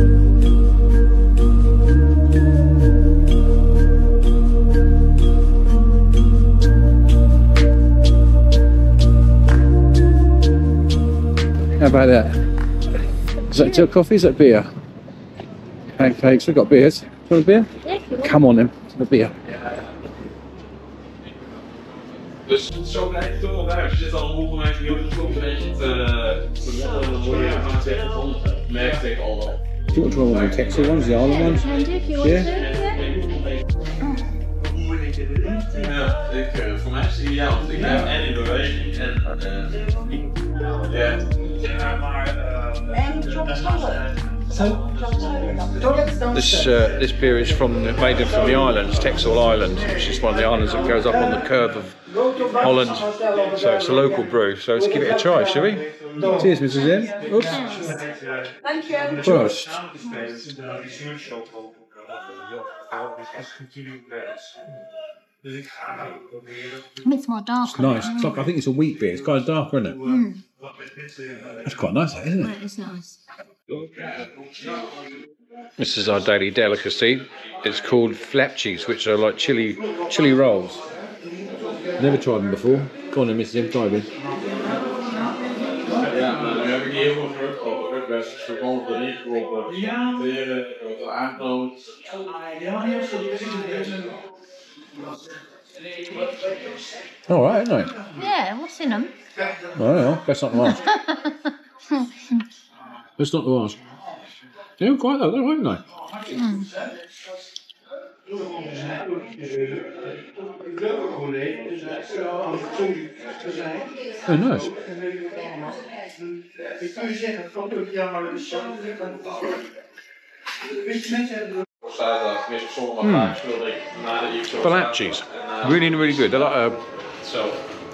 How about that? Is that tea or coffee? Is that beer? Pancakes. We've got beers. Do you want a beer? Yeah. Come on then. A beer. Dus zo blijft het toch wel uit. Je zit al een hoeveel mensen die ook een beetje te vermelden, dan word je aan zeggen van, merk ik al wel. Do you want to try one of the Texel ones, the Island ones? Do you want Yeah. to. Yeah. Ja, ik, voor mij is het ideaal. Want ik heb en in beweging en ja. This uh, this beer is from made from the islands, Texel Island, which is one of the islands that goes up on the curve of Holland. So it's a local brew. So let's give it a try, shall we? Cheers, Mrs. M. Oops. Thank Prost. It's more dark. Nice. It's like, I think it's a wheat beer. It's kind of darker, isn't it? That's quite nice, isn't it? It's nice. This is our daily delicacy. It's called flap cheese, which are like chili chili rolls. Never tried them before. Go on then, Mrs. M. Dive in. Ja, maar nu heb ik heel veel teruggekomen. Best gewoon voor niet geroepen. Veren, grote aangenomen. All right, isn't it? Yeah, what's in them? Well, yeah, best not to ask. best not to ask. Yeah, quite though, they're right, they? Very nice. Zaterdag, tenminste sommige vaak speelde ik na de IFO. Flap cheese. Really, really good. They're like uh, a Zo.